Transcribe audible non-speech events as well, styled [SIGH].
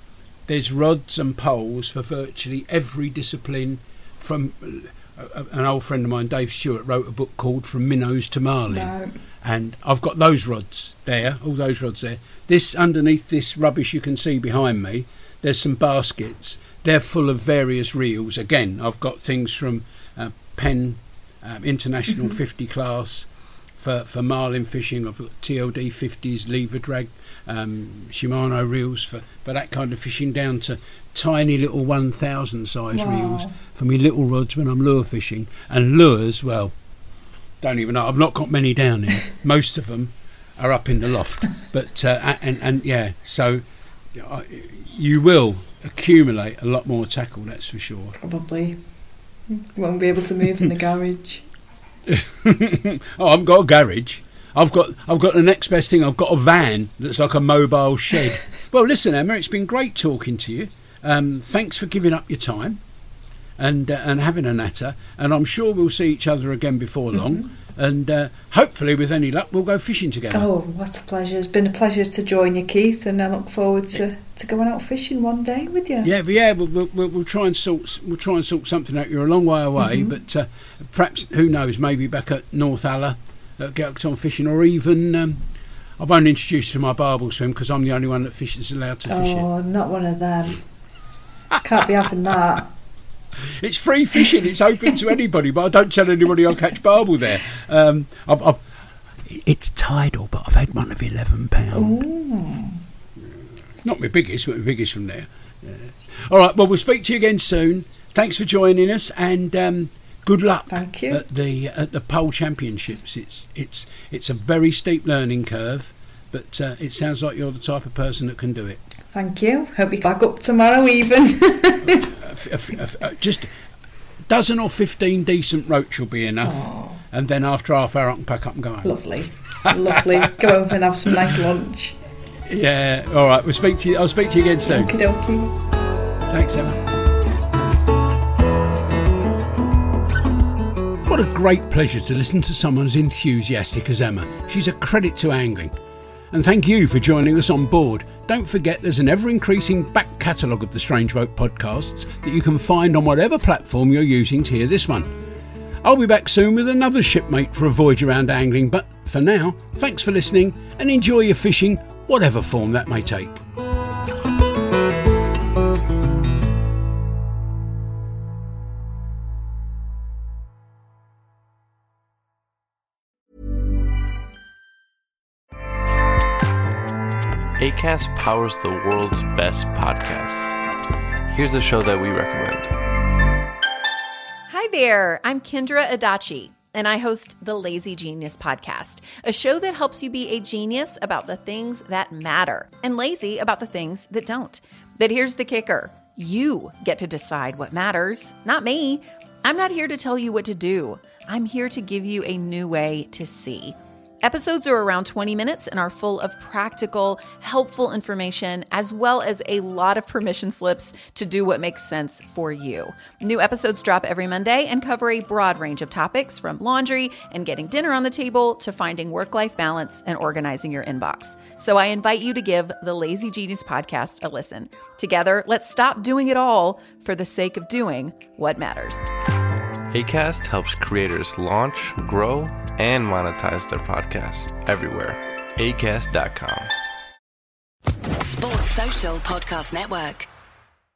there's rods and poles for virtually every discipline. From uh, an old friend of mine, Dave Stewart, wrote a book called From Minnows to Marlin, No. and I've got those rods there, all those rods there. This underneath this rubbish you can see behind me, there's some baskets. They're full of various reels. Again, I've got things from uh, Penn um, International [LAUGHS] 50 class for, for marlin fishing. I've got TLD 50s, lever drag, um, Shimano reels for, for that kind of fishing, down to tiny little 1,000 size Wow. reels for me little rods when I'm lure fishing. And lures, well, don't even know. I've not got many down here. [LAUGHS] Most of them are up in the loft. But uh, and and yeah, so you will accumulate a lot more tackle. That's for sure. Probably. Won't be able to move in the [LAUGHS] garage. oh, I've got a garage. I've got I've got the next best thing. I've got a van that's like a mobile shed. [LAUGHS] well, listen, Emma, it's been great talking to you. Um, thanks for giving up your time and uh, and having a natter. And I'm sure we'll see each other again before long. And uh, hopefully, with any luck, we'll go fishing together. Oh, what a pleasure. It's been a pleasure to join you, Keith, and I look forward to, to going out fishing one day with you. Yeah, but yeah, we'll, we'll, we'll, we'll try and sort we'll try and sort something out. You're a long way away, Mm-hmm. but uh, perhaps who knows? Maybe back at North Alla, uh, get on fishing, or even um, I won't introduce to my barbel swim because I'm the only one that fishes allowed to fish it. Oh, not one of them. Can't be having that. [LAUGHS] It's free fishing. It's open to anybody, but I don't tell anybody I catch barbel there. Um, I've, I've, it's tidal, but I've had one of eleven pound. Not my biggest, but my biggest from there. Yeah. All right. Well, we'll speak to you again soon. Thanks for joining us, and um, good luck. Thank you. At the at the pole championships, it's it's it's a very steep learning curve, but uh, it sounds like you're the type of person that can do it. Thank you. Hope you back up tomorrow even. [LAUGHS] a f- a f- a- just a dozen or fifteen decent roach will be enough, and then after half hour I can pack up and go home. Lovely. Lovely. Go over and have some nice lunch. Yeah, all right. We'll speak to you. I'll speak to you again soon. Okie dokie. Thanks, Emma. What a great pleasure to listen to someone as enthusiastic as Emma. She's a credit to angling. And thank you for joining us on board. Don't forget there's an ever increasing back catalogue of the Strange Boat podcasts that you can find on whatever platform you're using to hear this one. I'll be back soon with another shipmate for a voyage around angling, but for now, thanks for listening and enjoy your fishing, whatever form that may take. ACAST powers the world's best podcasts. Here's a show that we recommend. Hi there. I'm Kendra Adachi, and I host the Lazy Genius podcast, a show that helps you be a genius about the things that matter and lazy about the things that don't. But here's the kicker you get to decide what matters, not me. I'm not here to tell you what to do, I'm here to give you a new way to see. Episodes are around 20 minutes and are full of practical, helpful information, as well as a lot of permission slips to do what makes sense for you. New episodes drop every Monday and cover a broad range of topics from laundry and getting dinner on the table to finding work life balance and organizing your inbox. So I invite you to give the Lazy Genius podcast a listen. Together, let's stop doing it all for the sake of doing what matters. ACAST helps creators launch, grow, and monetize their podcasts everywhere. ACAST.com. Sports Social Podcast Network.